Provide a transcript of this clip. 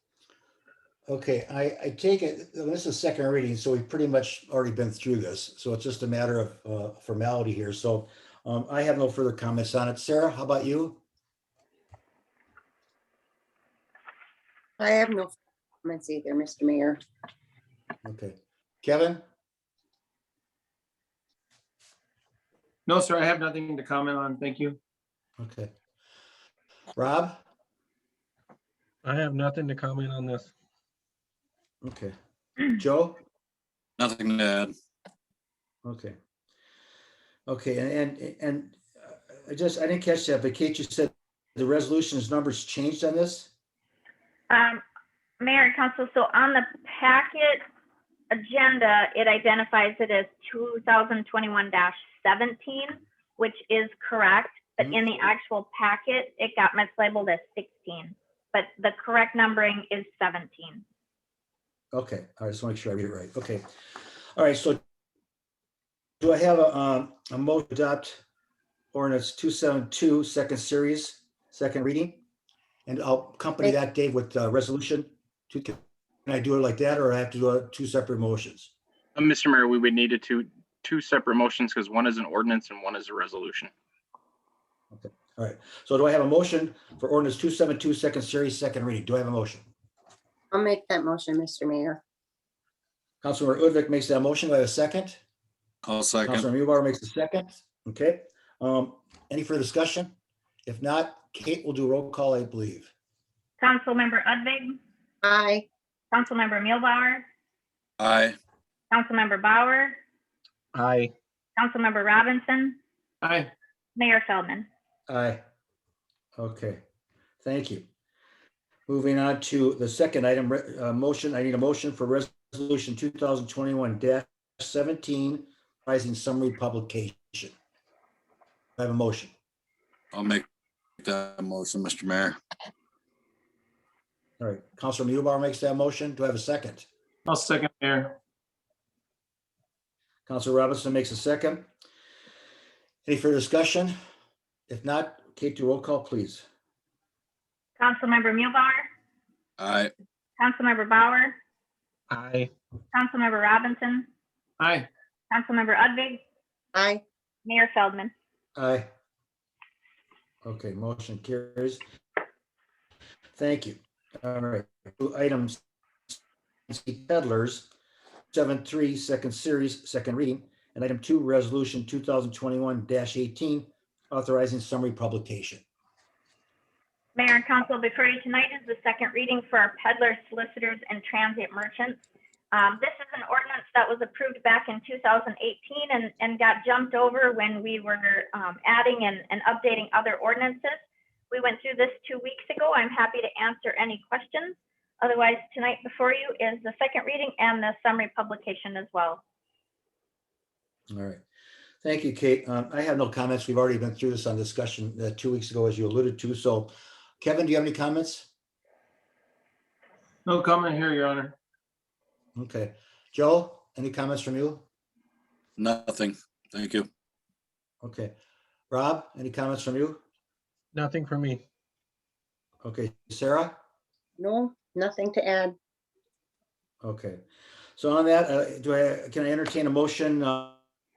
Okay, I, I take it, this is second reading, so we've pretty much already been through this. So it's just a matter of uh, formality here. So um, I have no further comments on it. Sarah, how about you? I have no comments either, Mr. Mayor. Okay. Kevin? No, sir, I have nothing to comment on. Thank you. Okay. Rob? I have nothing to comment on this. Okay. Joe? Nothing to add. Okay. Okay, and, and, and uh, I just, I didn't catch that, but Kate, you said the resolution's numbers changed on this? Um, Mayor and Council, so on the packet agenda, it identifies it as two thousand twenty-one seventeen, which is correct, but in the actual packet, it got mislabeled as sixteen. But the correct numbering is seventeen. Okay, I just want to make sure I read it right. Okay. All right, so do I have a, um, a motion to adopt ordinance two seven two, second series, second reading? And I'll accompany Wait. that, Dave, with uh resolution. to- Can I do it like that or I have to do uh, two separate motions? Uh, Mr. Mayor, we would need to two, two separate motions because one is an ordinance and one is a resolution. So do I have a motion for ordinance two seven two, second series, second reading? Do I have a motion? I'll make that motion, Mr. Mayor. Councilmember Udvik makes that motion. Do I have a second? I'll second. Councilmember Mewbauer makes a second. Okay. Um, any further discussion? If not, Kate will do roll call, I believe. Councilmember Udvig, Aye. Councilmember Mulebauer, Aye. Councilmember Bauer, Aye. Councilmember Robinson, Aye. Mayor Feldman. Aye. Okay, thank you. Moving on to the second item, re- uh, motion, I need a motion for resolution two thousand twenty-one seventeen, pricing summary publication. I have a motion. I'll make that motion, Mr. Mayor. All right, Counselor Mewbauer makes that motion. Do I have a second? I'll second, Mayor. Counselor Robinson makes a second. Any further discussion? If not, Kate, do roll call, please. Councilmember Mulebauer, Aye. Councilmember Bauer, Aye. Councilmember Robinson, Aye. Councilmember Udvig, Aye. Mayor Feldman. Aye. Okay, motion carries. Thank you. All right, to item C, peddlers, seven, three, second series, second reading, and item two, resolution two thousand twenty-one eighteen, authorizing summary publication. Mayor and council, before you tonight is the second reading for our peddlers, solicitors, and transient merchants. Um, this is an ordinance that was approved back in 2018 and, and got jumped over when we were, um, adding and, and updating other ordinances. We went through this two weeks ago. I'm happy to answer any questions. Otherwise, tonight before you is the second reading and the summary publication as well. All right. Thank you, Kate. Um, I have no comments. We've already been through this on discussion uh, two weeks ago, as you alluded to. So Kevin, do you have any comments? No comment here, Your Honor. Okay. Joe, any comments from you? Nothing. Thank you. Okay. Rob, any comments from you? Nothing for me. Okay, Sarah? No, nothing to add. Okay. So on that, uh, do I, can I entertain a motion uh,